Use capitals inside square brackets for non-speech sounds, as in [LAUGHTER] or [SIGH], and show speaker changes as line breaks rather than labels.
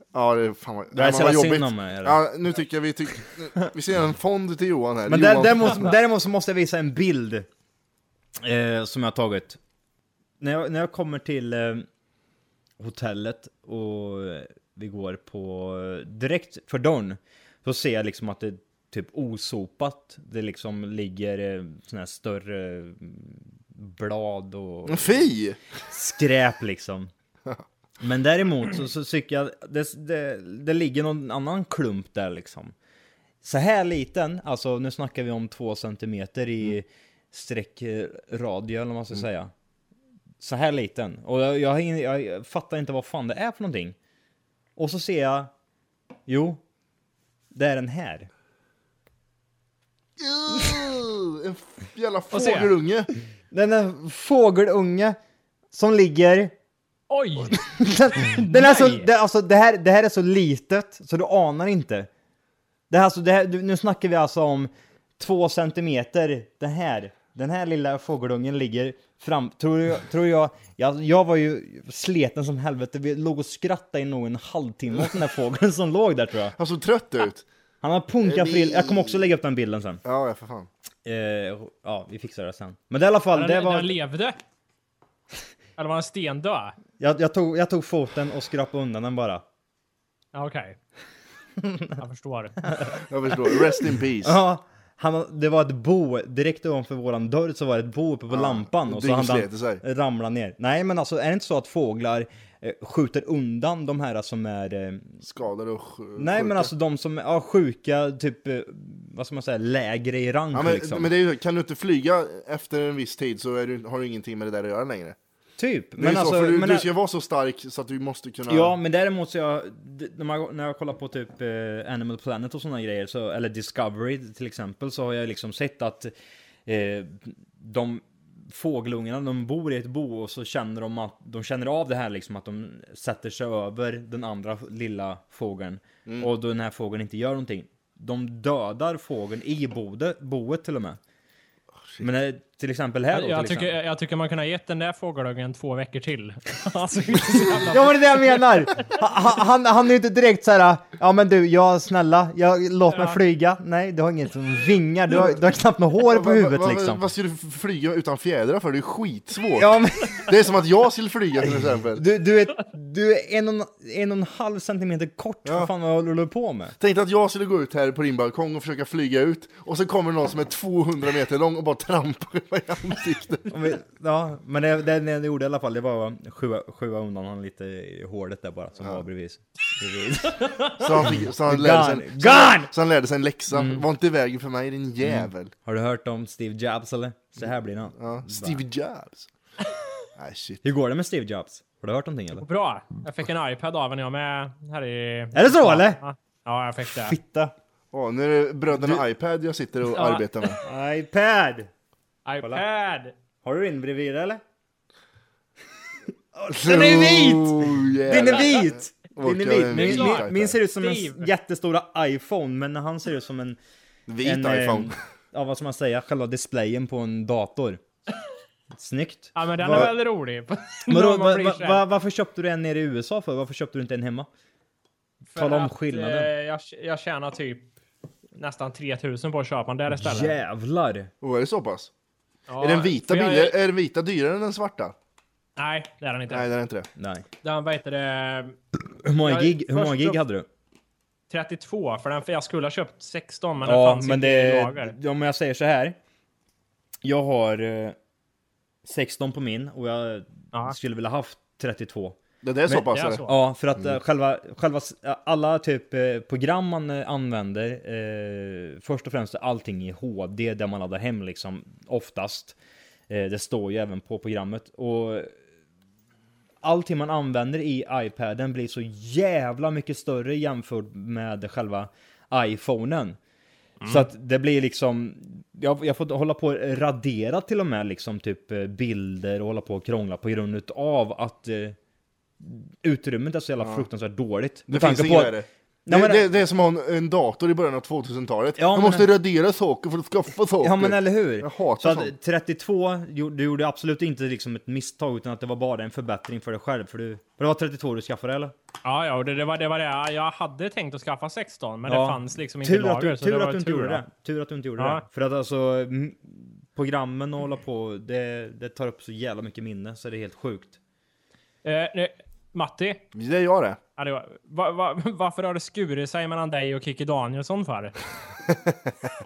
Ja, det är fan vad, det
är
är
så
vad
jävla synd
jobbigt.
om mig, är det?
ja, nu tycker jag vi, tyck, nu- vi ser en fond till Johan här.
Men där,
Johan,
däremot, däremot så måste jag visa en bild eh, som jag har tagit. När jag, när jag kommer till eh, hotellet och eh, vi går på eh, direkt för dörren så ser jag liksom att det är typ osopat. Det liksom ligger eh, såna här större eh, blad och
Fy!
skräp liksom. Men däremot så, så tycker jag det, det, det ligger någon annan klump där liksom. Så här liten, alltså nu snackar vi om två centimeter i sträckradie eller vad man ska säga. Så här liten. Och jag, jag, har ingen- jag fattar inte vad fan det är för någonting. Och så ser jag, jo, det är den här.
Uh, en f- jävla
se.
fågelunge!
Den är fågelunge som ligger
Oj!
Den, den är så, det, alltså, det, här, det här är så litet så du anar inte. Det här, alltså, det här, du- nu snackar vi alltså om två centimeter. Den här, den här lilla fågelungen ligger fram. Tror, jag- tror jag, jag, jag var ju sleten som helvete. Vi låg och skrattade i nog en halvtimme åt den där fågeln som låg där tror jag.
Han såg trött ut.
Han har punkafrill. Jag kommer också lägga upp den bilden sen.
Ja, ja, för fan.
Eh, ja, vi fixar det sen. Men det i alla fall,
Den,
det
den
var...
levde. Eller var den stendöd?
Jag, jag, tog, jag tog foten och skrapade undan den bara.
Ja,
[LAUGHS]
Okej. Jag förstår.
Jag förstår. Rest in peace.
Ja, han, har- det var ett bo, direkt ovanför våran dörr så var det ett bo uppe på lampan och så han
dyngslet i sig.
ramla ner. Nej men alltså är det inte så att fåglar eh, skjuter undan de här som är... Eh,
Skadade och sj-
nej men
sjuka.
alltså de som är ja, sjuka, typ, eh, vad ska man säga, lägre i rang
Ja, men,
liksom.
men det är, ju- kan du inte flyga efter en viss tid så är du, har du ingenting med det där att göra längre.
typ.
Det är
Men
ju så,
alltså,
för du,
men,
du ska vara så stark så att du måste kunna...
Ja, men däremot så jag, d- när, man, när jag kollar på typ eh, Animal Planet och sådana grejer, så, eller Discovery till exempel, så har jag liksom sett att eh, de fågelungarna, de bor i ett bo och så känner de att de känner av det här liksom att de sätter sig över den andra lilla fågeln och då den här fågeln inte gör någonting. De dödar fågeln i bode, boet till och med. men eh, till exempel här då,
Jag
till
tycker,
exempel.
jag tycker man kunde ha gett den där fågelungen två veckor
[LAUGHS]
till. Alltså,
Ja men det är det jag menar! Han, han, han är ju inte direkt så här. ja men du, jag snälla, jag, låt mig
Ja.
flyga. Nej, du har inget som vingar, du har, du har knappt något hår på huvudet
vad,
liksom.
Vad ska du f- flyga utan fjädrar för? Det är skitsvårt.
Ja, men,
Det är som att jag skulle flyga till exempel.
du, du, är, du är en och, en- en och en halv centimeter kort, vad fan vad håller du på med?
Tänkte att jag skulle gå ut här på din balkong och försöka flyga ut och så kommer någon som är 200 meter lång och bara trampar mig i ansiktet.
Om vi- Ja, men det, det, det jag gjorde i alla fall, det var sjua, sjua undan han lite i hålet där bara, som var bredvid. bredvid. [LAUGHS]
Så han, fick, så han, lärde, sig
Gone!
en,
Gone! Mm.
så han lärde sig en läxa. Var inte i vägen för mig din jävel.
Har du hört om Steve Jobs eller? Så här blir han.
Ja. Steve
[LAUGHS]
Jobs. Nej shit.
Hur går det med Steve Jobs? Har du hört någonting eller?
bra. Jag fick en iPad av en jag med. Här i...
Är det så eller?
Ja, Ja, jag fick det.
Fitta!
Åh, nu är det bröderna iPad jag sitter och arbetar
[LAUGHS]
med.
iPad!
iPad!
Har du din bredvid dig, eller?
Den
är vit!
Oh,
Den
Den
är vit!
Orkar
Den är
jag en
vit.
vit
Min, min,
iPad?
min ser ut som en s-
Steve.
jättestora iPhone, men han ser ut som en...
Vit
en eh,
iPhone.
Ja, vad ska man säga? Själva displayen på en dator. Snyggt.
Ja, men den
Vad-
är väl rolig. [LAUGHS]
Vadå,
När man
va,
blir
va,
känd.
va, varför köpte du en nere i USA för? Varför köpte du inte en hemma?
För
Tala om
att,
skillnaden.
eh, Jag, jag tjänar typ nästan 3000 på att köpa den där istället.
Jävlar!
Åh, är det så pass?
Ja,
är, den vita
för jag-
billigare, är den vita dyrare än den svarta?
Nej, det är den inte.
Nej, den är inte det.
Nej.
Den, vad heter det?
Hur många
Jag-
gig, hur många
först
gig
upp-
hade du?
32, för den, för jag skulle ha köpt 16, men den
Ja,
fanns
men
inte
det...
i lager.
Om jag säger så här. Jag har eh, 16 på min och jag
Ja.
skulle vilja haft 32.
Det där är så
Men-
pass?
det är
eller?
så.
Ja, för att eh, själva, själva, s- eh, alla typ eh, program man eh, använder, eh, först och främst är allting i HD, där man laddar hem liksom oftast. Eh, det står ju även på programmet. Och allting man använder i iPaden blir så jävla mycket större jämfört med själva iPhonen.
Mm.
Så att det blir liksom, jag, jag får hålla på och radera till och med liksom typ eh, bilder och hålla på och krångla på grund av att eh, utrymmet är så jävla fruktansvärt dåligt.
Det
Med
finns
tanke
inget
att-
värre.
Nej,
det,
men-
det, det är som att ha en, en dator i början av 2000-talet.
Ja,
man
men-
måste radera saker för att skaffa saker.
Ja men eller hur?
Jag hatar
så att
sånt.
32, jo- du gjorde absolut inte liksom ett misstag utan att det var bara en förbättring för dig själv. För du, för det var 32 du skaffade eller?
Ja, ja, och det, det, var, det var det. Jag hade tänkt att skaffa 16, men
Ja.
det fanns liksom inte i
Tur att,
lager.
du,
så
tur
det
att
var
du inte
tur,
gjorde
då.
det. Tur att du inte gjorde
Ja.
det. För att alltså m- programmen och hålla på, det, det tar upp så jävla mycket minne så det är helt sjukt.
Eh, nu, Matti,
Det är jag det.
ja, det var, va, va, [LAUGHS] varför har det skurit sig mellan dig och Kikki Danielsson för?